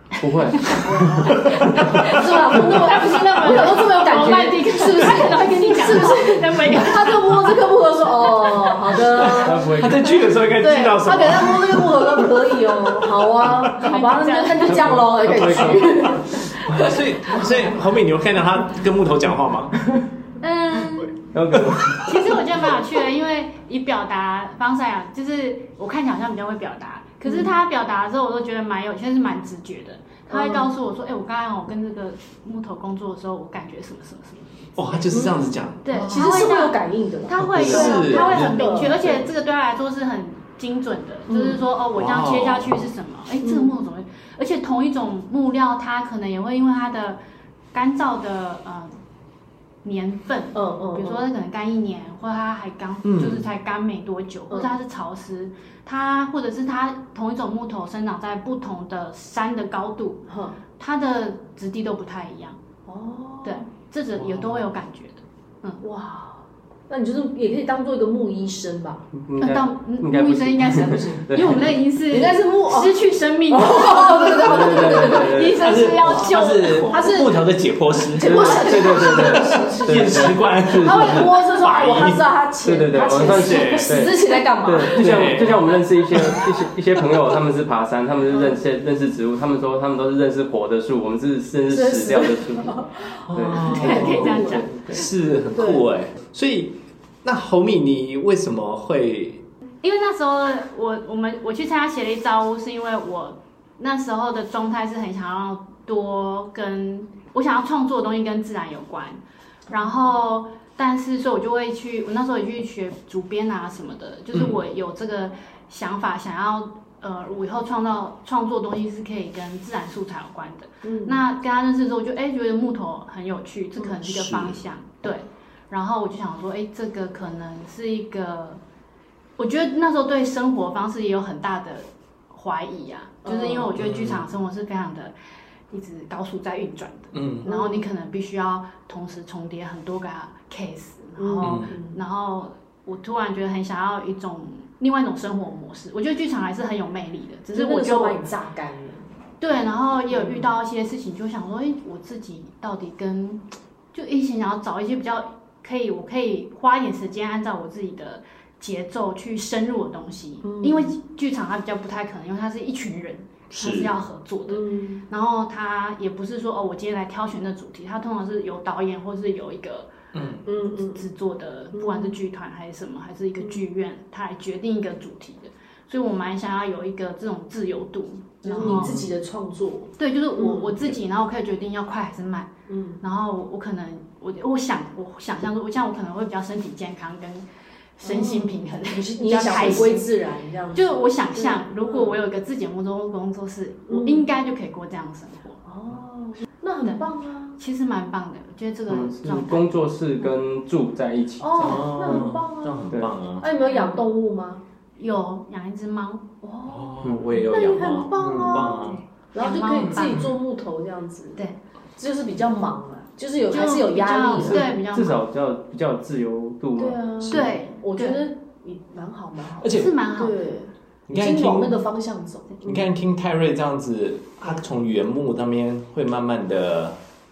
不会。是哦吧？我那么他不是那么，我都这么有感 我卖觉，哦地是不是？他可能会跟你讲，是不 是？但没有，他这个摸这个木盒说哦，好的。他不会他在锯的时候应该对，锯到什他给么？他摸这个木盒说可以哦，好啊，好吧，那就那就这样喽，可以去。 所以所以后面你有看到他跟木头讲话吗？嗯。有可能其实我觉得蛮有趣的，因为以表达方式来讲，就是我看起来好像比较会表达，可是他表达的时候，我都觉得蛮有趣，是蛮直觉的。他会告诉我说：“哎、我刚刚我跟这个木头工作的时候，我感觉什么什么什么。哇，哦他就是这样子讲，”对，其实是会他有会感应的啦。他会是有，他会很明确，真的而且这个对他来说是很精准的，嗯哦就是说哦，我这样切下去是什么？哎、这个木头怎么会？而且同一种木料，它可能也会因为它的干燥的呃年份，嗯嗯，比如说它可能干一年，或者它还刚、嗯就是才干没多久，或者它是潮湿，它或者是它同一种木头生长在不同的山的高度，哼它的质地都不太一样，哦，对，这种也都会有感觉的。哇，那你就是也可以当做一个木医生吧？应那该到应该木不医行生应该是不行，因为我们那已经是应该是木哦，失去生命，哦对对对对对对对医生是要救他是活他是木头的解剖师，解剖师对对对对对眼神观，是哦他会摸着说，哎我他知道他对对前对，他我们算是前是死对之前在干嘛？对，就像对就像我们认识一些一些一些朋友，他们是爬山，他们是认识认识植物，他们说他们都是认识活的树，我们是认识死掉的 树。对可以这样讲哦对是很酷哎。所以那侯敏，你为什么会因为那时候我我们我去参加协力招屋，是因为我那时候的状态是很想要多跟我想要创作的东西跟自然有关，然后但是所以我就会去，我那时候也去学主编啊什么的，就是我有这个想法，想要呃我以后创造创作的东西是可以跟自然素材有关的。嗯，那跟他认识之后，我就哎、觉得木头很有趣，这可能是一个方向。对，然后我就想说，哎、这个可能是一个，我觉得那时候对生活方式也有很大的怀疑啊，就是因为我觉得剧场生活是非常的一直高速在运转的，嗯然后你可能必须要同时重叠很多个 case，然后嗯然后我突然觉得很想要一种另外一种生活模式，我觉得剧场还是很有魅力的，只是我就就把你榨干了。对，然后也有遇到一些事情，就想说，哎、我自己到底跟，就一心想要找一些比较可以，我可以花一点时间，按照我自己的节奏去深入的东西。嗯因为剧场它比较不太可能，因为它是一群人，它是是要合作的。嗯，然后它也不是说哦，我今天来挑选的主题，它通常是由导演或是有一个嗯嗯，制作的，不管是剧团还是什么，还是一个剧院，它来决定一个主题的。所以我蛮想要有一个这种自由度，就然是你后自己的创作，对，就是我、嗯我自己，然后我可以决定要快还是慢。嗯，然后我可能我我想我想象中，我这样我可能会比较身体健康跟身心平衡，你是比你较也想开回归心。自然这样子。 就是我想象，嗯如果我有一个自己的工作工作室，嗯我应该就可以过这样的生活。哦，那那很棒啊！其实蛮棒的，我觉得这个嗯，是状态。工作室跟住在一起。哦，那很棒这样啊！很棒啊！哎，你们有养动物吗？有养一只猫，哦，哦，我也有那养你很猫，棒很啊！棒啊！然后就可以自己做木头这样子。嗯对，就是比较忙了，就是有就还是有压力啊比的。较对比较至少比较比较有自由嗯度嘛对。啊，对，我觉得你蛮好蛮好而，且是蛮好的。对，你看先往那听，个方向走。你看听泰瑞这样子，他从原木那边会慢慢的